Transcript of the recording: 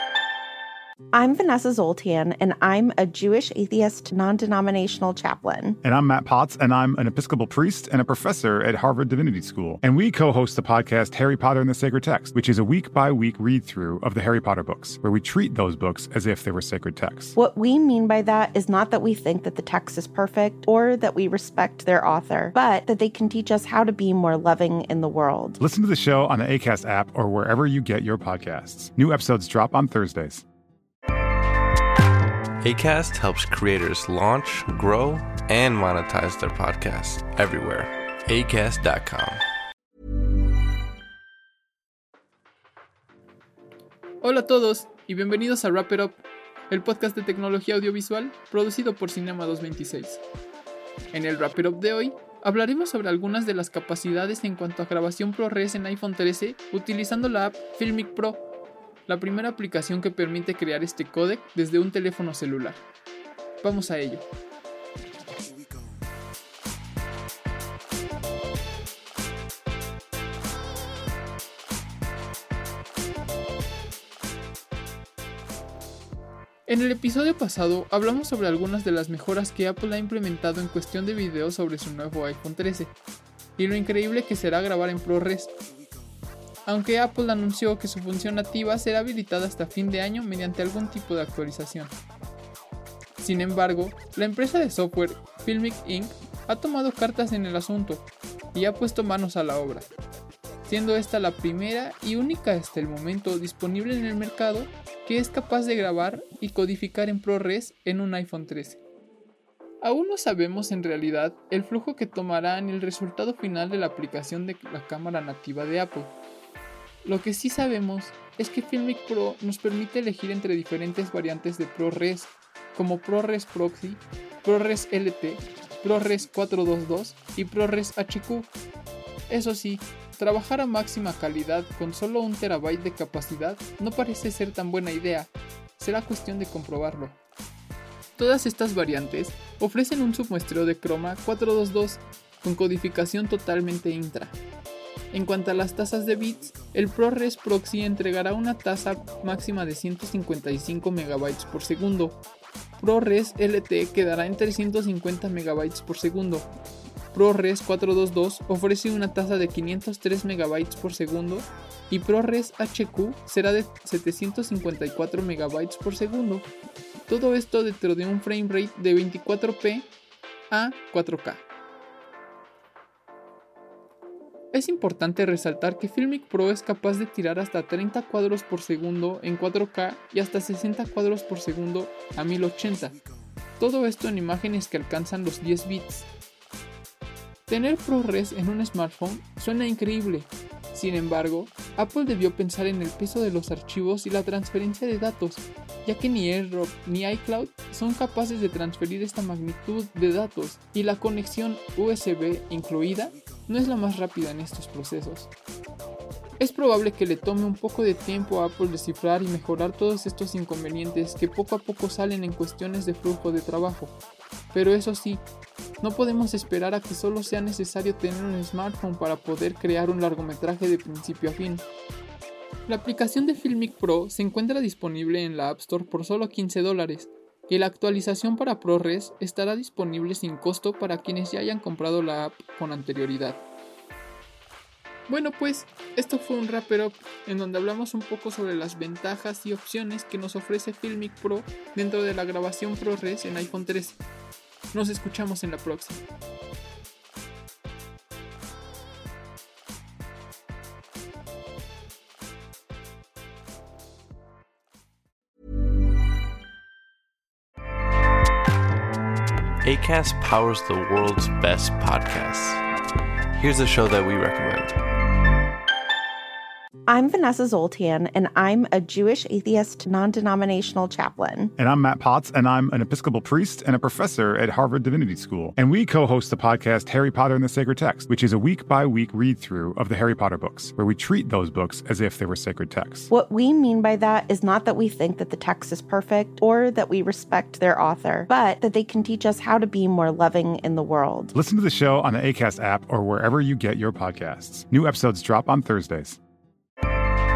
I'm Vanessa Zoltan, and I'm a Jewish atheist non denominational chaplain. And I'm Matt Potts, and I'm an Episcopal priest and a professor at Harvard Divinity School. And we co host the podcast Harry Potter and the Sacred Text, which is a week by week read through of the Harry Potter books, where we treat those books as if they were sacred texts. What we mean by that is not that we think that the text is perfect or that we respect their author, but that they can teach us how to be more loving in the world. Listen to the show on the ACAST app or wherever you get your podcasts. New episodes drop on Thursdays. ACAST helps creators launch, grow, and monetize their podcasts everywhere. ACAST.com. Hola a todos y bienvenidos a Wrap It Up, el podcast de tecnología audiovisual producido por Cinema 226. En el Wrap It Up de hoy hablaremos sobre algunas de las capacidades en cuanto a grabación ProRes en iPhone 13 utilizando la app Filmic Pro la primera aplicación que permite crear este códec desde un teléfono celular. Vamos a ello. En el episodio pasado hablamos sobre algunas de las mejoras que Apple ha implementado en cuestión de video sobre su nuevo iPhone 13 y lo increíble que será grabar en ProRes, aunque Apple anunció que su función nativa será habilitada hasta fin de año mediante algún tipo de actualización. Sin embargo, la empresa de software Filmic Inc. ha tomado cartas en el asunto y ha puesto manos a la obra, siendo esta la primera y única hasta el momento disponible en el mercado que es capaz de grabar y codificar en ProRes en un iPhone 13. Aún no sabemos en realidad el flujo que tomará ni el resultado final de la aplicación de la cámara nativa de Apple, lo que sí sabemos es que Filmic Pro nos permite elegir entre diferentes variantes de ProRes, como ProRes Proxy, ProRes LT, ProRes 422 y ProRes HQ. Eso sí, trabajar a máxima calidad con solo un terabyte de capacidad no parece ser tan buena idea, será cuestión de comprobarlo. Todas estas variantes ofrecen un submuestreo de croma 422 con codificación totalmente intra, en cuanto a las tasas de bits, el ProRes Proxy entregará una tasa máxima de 155 MB por segundo. ProRes LT quedará en 350 MB por segundo. ProRes 422 ofrece una tasa de 503 MB por segundo y ProRes HQ será de 754 MB por segundo. Todo esto dentro de un frame rate de 24p a 4K. Es importante resaltar que Filmic Pro es capaz de tirar hasta 30 cuadros por segundo en 4K y hasta 60 cuadros por segundo a 1080. Todo esto en imágenes que alcanzan los 10 bits. Tener ProRes en un smartphone suena increíble. Sin embargo, Apple debió pensar en el peso de los archivos y la transferencia de datos, ya que ni AirDrop ni iCloud son capaces de transferir esta magnitud de datos y la conexión USB incluida no es la más rápida en estos procesos. Es probable que le tome un poco de tiempo a Apple descifrar y mejorar todos estos inconvenientes que poco a poco salen en cuestiones de flujo de trabajo. Pero eso sí, no podemos esperar a que solo sea necesario tener un smartphone para poder crear un largometraje de principio a fin. La aplicación de Filmic Pro se encuentra disponible en la App Store por solo 15 dólares y la actualización para ProRes estará disponible sin costo para quienes ya hayan comprado la app con anterioridad. Bueno pues, esto fue un Wrapper Up en donde hablamos un poco sobre las ventajas y opciones que nos ofrece Filmic Pro dentro de la grabación ProRes en iPhone 13. Nos escuchamos en la próxima. ACAST powers the world's best podcasts. Here's a show that we recommend. I'm Vanessa Zoltan, and I'm a Jewish atheist non denominational chaplain. And I'm Matt Potts, and I'm an Episcopal priest and a professor at Harvard Divinity School. And we co host the podcast Harry Potter and the Sacred Text, which is a week by week read through of the Harry Potter books, where we treat those books as if they were sacred texts. What we mean by that is not that we think that the text is perfect or that we respect their author, but that they can teach us how to be more loving in the world. Listen to the show on the ACAST app or wherever you get your podcasts. New episodes drop on Thursdays.